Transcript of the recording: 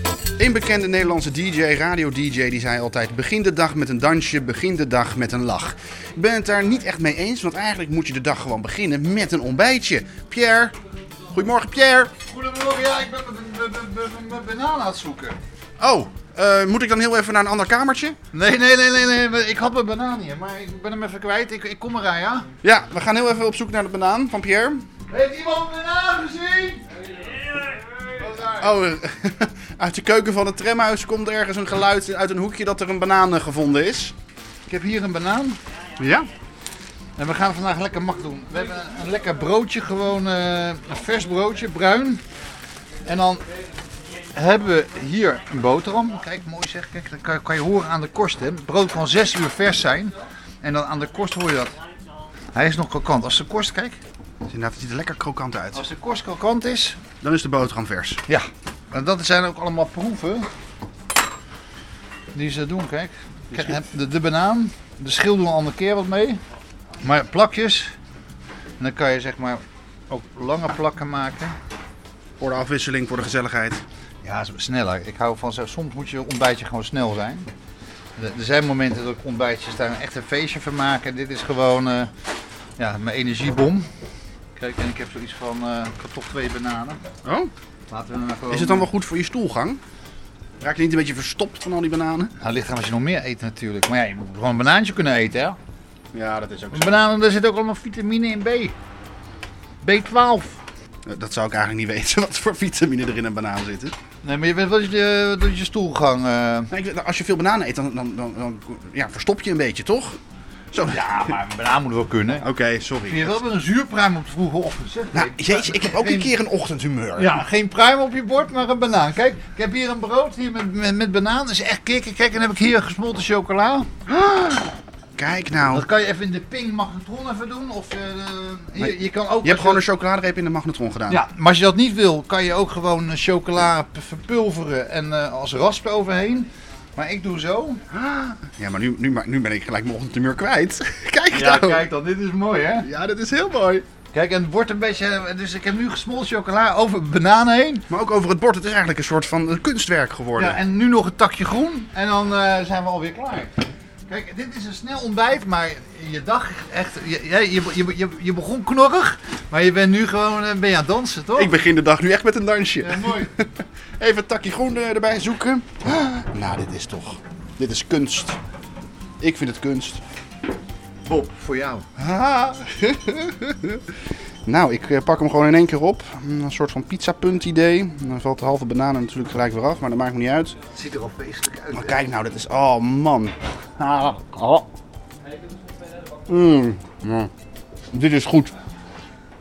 Een bekende Nederlandse DJ, radio-DJ, die zei altijd: begin de dag met een dansje, begin de dag met een lach. Ik ben het daar niet echt mee eens, want eigenlijk moet je de dag gewoon beginnen met een ontbijtje. Pierre, goedemorgen Pierre. Goedemorgen, ja, ik ben mijn banaan aan het zoeken. Oh, eh, moet ik dan heel even naar een ander kamertje? Nee, nee, nee, nee, nee, maar ik had mijn banaan hier, maar ik ben hem even kwijt. Ik, ik kom eraan, ja? Ja, we gaan heel even op zoek naar de banaan van Pierre. Heeft iemand mijn banaan gezien? Wat raar. Oh, eh, uit de keuken van het tramhuis komt ergens een geluid uit een hoekje dat er een banaan eh, gevonden is. Ik heb hier een banaan Ja? en we gaan vandaag lekker mak doen. We hebben een, een lekker broodje, gewoon eh, een vers broodje, bruin. En dan hebben we hier een boterham. Kijk, mooi zeg, kijk, dan kan, kan je horen aan de korst, hè. Het brood kan 6 uur vers zijn en dan aan de korst hoor je dat. Hij is nog krokant. Als de korst, kijk, Dus inderdaad, het ziet er lekker krokant uit. als de korst krokant is, Dan is de boterham vers. Ja, en dat zijn ook allemaal proeven die ze doen. Kijk, Kijk, heb de, de banaan, de schil doen we een andere keer wat mee. Maar plakjes, en dan kan je zeg maar ook lange plakken maken. Voor de afwisseling, voor de gezelligheid. Ja, is sneller. Ik hou van zo- soms moet je ontbijtje gewoon snel zijn. Er er zijn momenten dat ik ontbijtjes daar echt een feestje van maak. En dit is gewoon eh, ja, mijn energiebom. Kijk, en ik heb zoiets van, eh, ik had toch twee bananen. Oh? Laten we hem maar gewoon... Is het dan wel goed voor je stoelgang? Raak je niet een beetje verstopt van al die bananen? Nou, ligt aan als je nog meer eet natuurlijk. Maar ja, je moet gewoon een banaantje kunnen eten, hè? Ja, dat is ook Een banaan, daar zit ook allemaal vitamine in B. B12. Eh, Dat zou ik eigenlijk niet weten, wat voor vitamine er in een banaan zitten. Nee, maar je weet, wat is je, wat is je stoelgang? eh? Nou, ik weet- als je veel bananen eet, dan, dan, dan, dan ja, verstop je een beetje, toch? Zo. Ja, maar een banaan moet wel kunnen. Oké, Vind je sorry. wel weer een zuurpruim op de vroege ochtend, zeg. Nou, jeetje, ik heb ook een keer een ochtendhumeur. Ja, geen pruim op je bord, maar een banaan. Kijk, ik heb hier een brood hier met, met, met banaan. Dat is echt kikker. Kijk, en dan heb ik hier gesmolten chocola. Oh. Kijk Dat nou. kan je even in de ping magnetron even doen. Of eh, hier, Maar je, kan ook... Je hebt als gewoon een chocoladereep in de magnetron gedaan. Ja, maar als je dat niet wil, kan je ook gewoon eh, chocola p- verpulveren en eh, als rasp overheen. Maar ik doe zo. Ja, maar nu, nu, ma- nu ben ik gelijk mijn ochtendhumeur kwijt. Kijk nou. dan, dit is mooi hè. Ja, dat is heel mooi. Kijk, en het wordt een beetje, dus ik heb nu gesmolten chocola over bananen heen. Maar ook over het bord, het is eigenlijk een soort van eh, kunstwerk geworden. Ja, en nu nog een takje groen en dan eh, zijn we alweer klaar. Kijk, dit is een snel ontbijt, maar je dag echt, je, jij- je, je, je, je begon knorrig, maar je bent nu gewoon, eh, ben je aan het dansen toch? Ik begin de dag nu echt met een dansje. Ja, mooi. Even een takje groen eh, erbij zoeken. Ah, Nou, dit is toch. Dit is kunst. Ik vind het kunst. Bob, voor jou. Haha. nou, ik eh, pak hem gewoon in één keer op. Mm, Een soort van pizzapunt idee. Dan valt de halve banaan er natuurlijk gelijk weer af, maar dat maakt me niet uit. Het ziet er al feestelijk uit. Maar hè? kijk nou, dit is. Oh man. Ah, ah. Mm, mm. Dit is goed.